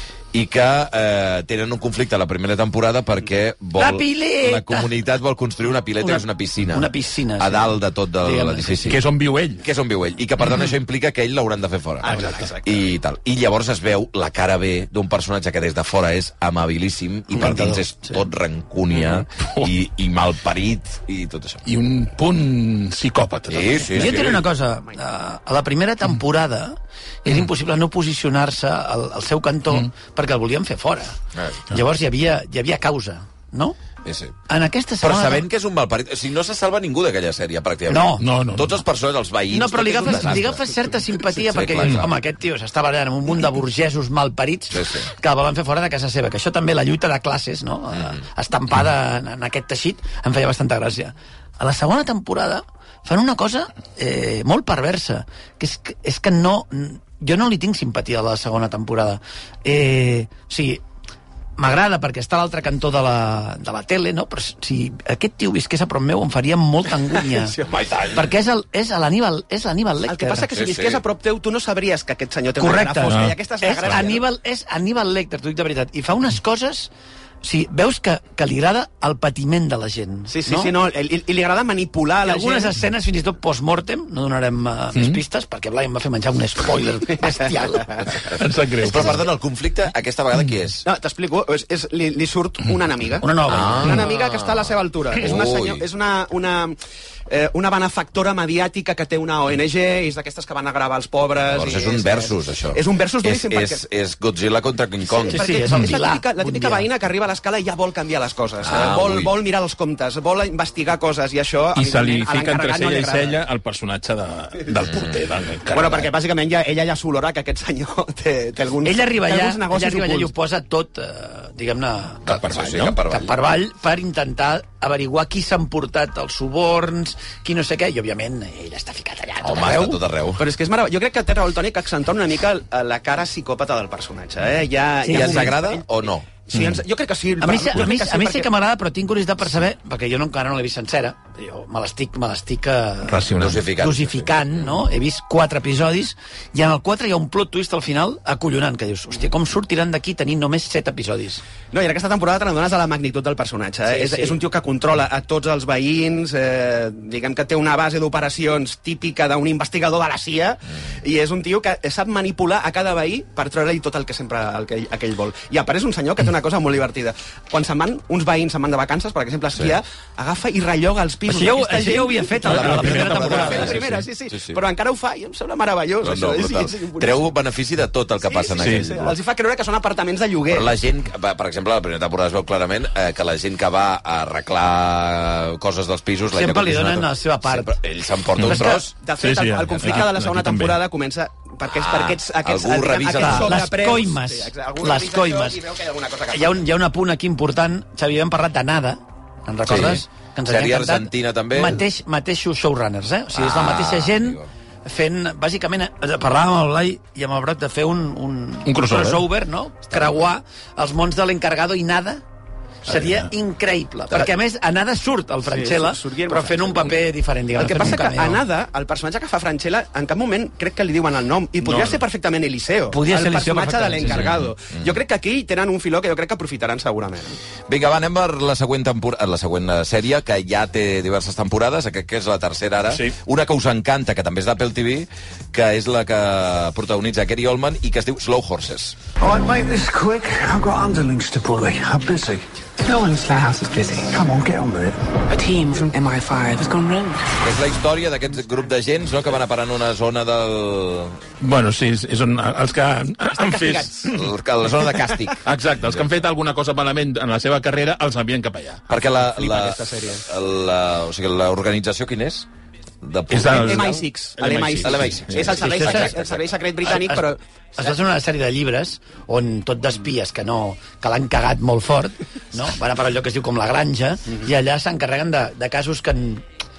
I que eh, tenen un conflicte a la primera temporada perquè vol, La pileta! la comunitat vol construir una pileta, Una- que és una piscina. una piscina, A sí. dalt de tot de l'edifici. Que és on viu ell. Que és on viu ell. I que, per tant, això implica que ell l'hauran de fer fora. Ah, exacte, exacte. I tal. I llavors es veu la cara B d'un personatge que des de fora és amabilíssim i per dins és sí. tot rancúnia i, i malparit i tot això. I un punt psicòpata. Sí, sí, Jo sí. diré una cosa, eh, a la primera temporada és impossible no posicionar-se al, al seu cantó perquè el volien fer fora. Ah. Llavors hi havia, hi havia causa, no? Sí, sí. En aquesta Però segona... sabent que és un malparit... O sigui, no se salva ningú d'aquella sèrie, pràcticament. No. No, no, no. Tots els personatges, els veïns... No, però li agafes, li agafes certa simpatia Sí, perquè clar, dius, clar. home, aquest tio s'està barallant amb un munt de burgesos malparits Sí, sí. que el volen fer fora de casa seva, que això també la lluita de classes, no? Mm. estampada en, en aquest teixit, em feia bastanta gràcia. A la segona temporada fan una cosa eh, molt perversa, que és, que és que no... Jo no li tinc simpatia a la segona temporada. Eh, o sigui, m'agrada perquè està a l'altre cantó de la, de la tele, no? però si aquest tio visqués a prop meu em faria molta angúnia. Sí, perquè és el- és a l'Aníbal és l'Aníbal El Lecter. que passa que si Sí, visqués sí. a prop teu, tu no sabries que aquest senyor té Correcte. una cara fosca, No. i aquesta és la és gràcia. Aníbal, és Aníbal Lecter, t'ho dic de veritat, i fa unes coses... O sigui, veus que, que li agrada el patiment de la gent. Sí, sí, no? sí, no, i, i, i li agrada manipular I la algunes gent. escenes, fins i tot post-mortem, no donarem uh, més pistes, perquè Blai em va fer menjar un spoiler bestial. Em sap greu. Però, perdona, el conflicte, aquesta vegada, qui és? No, t'explico, és, és, li, li surt una enemiga. Una nova. Ah. Una enemiga que està a la seva altura. És una, Ui. senyor, és una, una, eh, una benefactora mediàtica que té una ONG, i és d'aquestes que van a gravar els pobres... Llavors i és un versus, això. És un versus és, duríssim, és, perquè... és Godzilla contra King Kong. Sí, perquè sí, és és la típica, la típica veïna que arriba a l'escala i ja vol canviar les coses. Ah, eh? vol, ui. vol mirar els comptes, vol investigar coses, i això, I se li fica entre no cella li i cella el personatge de, del porter. Del Bueno, perquè bàsicament ja, ella ja s'olora que aquest senyor té, té alguns, Ell arriba té allà, alguns ell negocis arriba allà i ho posa tot, eh, diguem-ne, Cap per Sí, avall, sí, no? cap per cap avall. per avall per intentar averiguar qui s'han portat els suborns, qui no sé què, i òbviament ell està ficat allà a tot Home, arreu. està tot arreu. Però és que és meravellós. Jo crec que té raó el Toni que accentua una mica el- la cara psicòpata del personatge. Eh? Ja, Sí, ja ens agrada o no? Sí, ens, jo crec que sí. A mi, a mi, a mi sí que m'agrada, però tinc curiositat per saber, perquè jo no, encara no l'he vist sencera, jo me l'estic me l'estic eh. Dosificant. dosificant, no? He vist quatre episodis, i en el 4 hi ha un plot twist al final acollonant, que dius, hòstia, com sortiran d'aquí tenint només set episodis? No, i en aquesta temporada te n'adones de la magnitud del personatge. Eh? Sí, és, sí. és un tio que controla a tots els veïns, eh, diguem que té una base d'operacions típica d'un investigador de la CIA, mm. i és un tio que sap manipular a cada veí per treure-li tot el que sempre el que ell, el que ell vol. I a part és un senyor que té una cosa molt divertida. Quan se'n van, uns veïns se'n van de vacances, per exemple, a esquiar, sí. agafa i relloga els pisos. Això ja ho- d'aquesta això ja gent. ho havia fet a la- a la primera temporada. La Sí, primera, sí. sí, sí, Sí, sí. Però encara ho fa i em sembla meravellós. No, no, això. brutal. Sí, sí, sí, Treu benefici de tot el que passa en sí, aquell sí, sí. bloc. Els hi fa creure que són apartaments de lloguer. Però la gent, que va- per exemple, la primera temporada es veu clarament eh, que la gent que va a arreglar coses dels pisos... Sempre li donen la seva part. Sempre, ell s'emporta Però un que- tros... De fet, Sí, sí, el, conflicte de la segona temporada comença perquè, és, Ah, per aquests, aquests, algú revisa aquests les- les coimes. Sí, exacte, algú Les coimes. això I veu que hi ha alguna cosa que Hi ha, un, hi ha un apunt aquí important, Xavi, hem parlat de Nada, en recordes? Sí. Que ens Sèrie encantat. argentina, també. Mateix, mateixos showrunners, eh? O sigui, és la Ah, mateixa gent amigo. fent, bàsicament, eh, parlàvem amb el Blai i amb el Broc de fer un, un, Un crossover. no? Creuar els mons de l'encargado i Nada seria increïble, perquè a més a Nada surt el Franchella, surt Guillermo però fent un paper diferent, diguem, El que passa que a cameo. Nada, el personatge que fa Franchella, en cap moment crec que li diuen el nom, i podria No, ser no. perfectament Eliseo, Podria el ser Eliseo personatge de perfectament, sí, sí. l'encargado. Jo crec que aquí tenen un filó que jo crec que aprofitaran segurament. Vinga, va, anem per la següent, tempor la següent eh, sèrie, que ja té diverses temporades, aquest que és la tercera ara. Sí. Una que us encanta, que també és d'Apple TV, que és la que protagonitza Gary Oldman i que es diu Slow Horses. All right, make this quick. I've got underlings to bully. I'm busy. No one in the house is busy. Come on, get on with it. A team from MI5 has gone rogue. És la història d'aquest grup de gens no, que van a parar en una zona del... Bueno, sí, és, és on els que han, han fet... castigats. la zona de càstig. Exacte, els que han fet alguna cosa malament en la seva carrera els envien cap allà. Perquè la, la, sèrie. la, o sigui, l'organització quin és? De És del- MI6. l'MI6. l'MI6. És el servei, Sí, secret, el servei secret britànic, es, però... es va fer una sèrie de llibres on tot d'espies que no que l'han cagat molt fort no? van a parar allò que es diu com la granja i allà s'encarreguen de, de casos que